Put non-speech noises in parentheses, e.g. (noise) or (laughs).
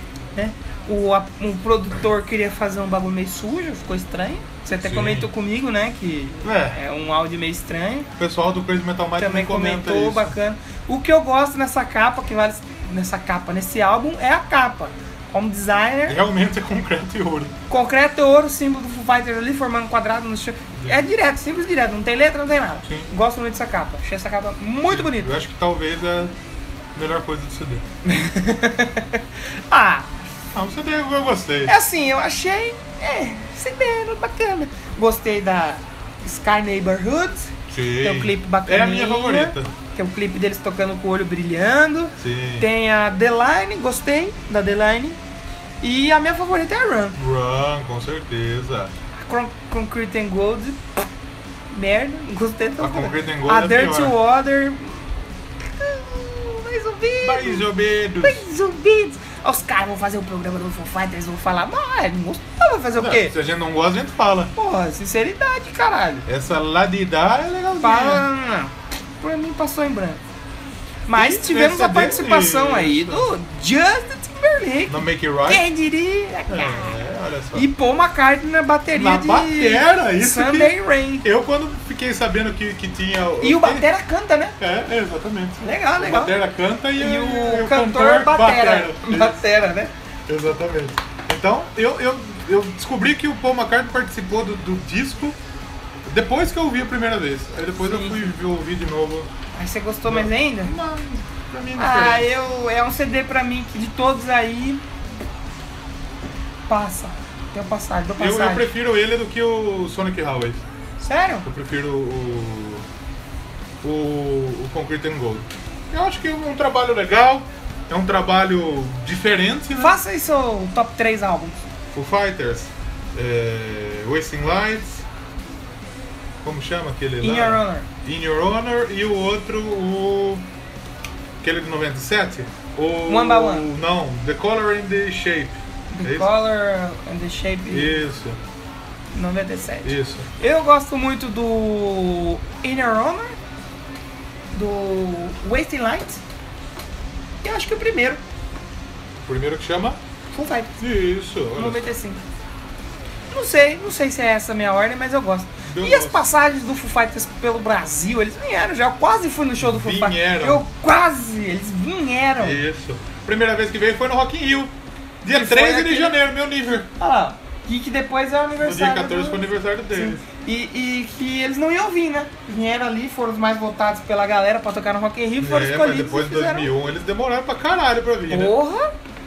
né? O, a- o produtor queria fazer um bagulho meio sujo, ficou estranho. Você até Sim. comentou comigo, né, que É. é um áudio meio estranho. O pessoal do Crazy Metal Mind Também também comenta comentou, isso. bacana. O que eu gosto nessa capa, que vale nessa capa, nesse álbum, é a capa. Como designer, Realmente é concreto e ouro. concreto é ouro, símbolo do Foo Fighters ali, formando um quadrado no chão. É direto, simples e direto, não tem letra, não tem nada. Sim. Gosto muito dessa capa, achei essa capa muito bonita. Eu acho que talvez é a melhor coisa do CD. Ah, Ah, o CD eu gostei. É assim, eu achei. É, CD bacana. Gostei da Sky Neighborhood. Sim. Tem um clipe bacana. É a minha favorita. Que é o clipe deles tocando com o olho brilhando. Sim. Tem a The Line, gostei da The Line. E a minha favorita é a Run. Run, com certeza. Con- Concrete and Gold. pff, Merda, (laughs) não gostei tanto. A Concrete and Gold A é Dirty pior. Water. hum, Mais ouvido. Mais um ou menos. Mais um ouvido. Os caras vão fazer o programa do Foo Fighters, vão falar, mas não gostou, vai fazer Não, o quê? Se a gente não gosta, a gente fala. Porra, sinceridade, caralho. Essa ladidá é legalzinha. Para, não, não, não. Pra mim passou em branco. Mas E tivemos essa a participação dele- aí do Justin Timberlake. No Make It Right. Quem diria, É, cara? olha só. E Paul McCartney na bateria Na de batera, isso que- Sunday Rain. Eu quando fiquei sabendo que, que tinha... E o batera canta, né? É, é, exatamente. Legal, O legal. batera canta e, E e o cantor batera. (laughs) Batera, né? Exatamente. Então, eu, eu, eu descobri que o Paul McCartney participou do, do disco depois que eu ouvi a primeira vez. Aí depois eu Sim. fui ver- ouvir de novo. Aí você gostou mais ainda? Não, pra mim não Ah, foi. eu, é um CD pra mim que de todos aí. Passa. Tem um passagem, dou eu, eu passagem. prefiro ele do que o Sonic Highways. Sério? Eu prefiro o, o, o Concrete and Gold. Eu acho que é um trabalho legal, é um trabalho diferente, né? Faça aí seu top 3 álbuns. Foo Fighters, é, Wasting Lights, como chama aquele In lá? Your Honor. In Your Honor e o outro, o. Aquele de 97? O, One by One. Não, The Color and the Shape. The é isso? Color and the Shape Isso, 97. isso. Eu gosto muito do Inner Honor, do Wasting Light. E eu acho que o primeiro, O primeiro que chama? Full Fight, Isso, olha. 95. Não sei, não sei se é essa a minha ordem, mas eu gosto. Eu e as gosto. passagens do Foo Fighters pelo Brasil, eles vieram já. Eu quase fui no show do Foo Fighters. Vieram. É. Eu quase, eles vieram. só. Isso. Primeira vez que veio foi no Rock in Rio. Dia E foi 13 de naquele- janeiro, meu nível. Olha lá. E que depois é o No dia aniversário. 14 do- foi o aniversário Sim. deles. E, e que eles não iam vir, né? Vieram ali, foram os mais votados pela galera pra tocar no Rock in Rio, foram É, mas escolhidos depois e de fizeram... 2001 eles demoraram pra caralho pra vir, né? Porra!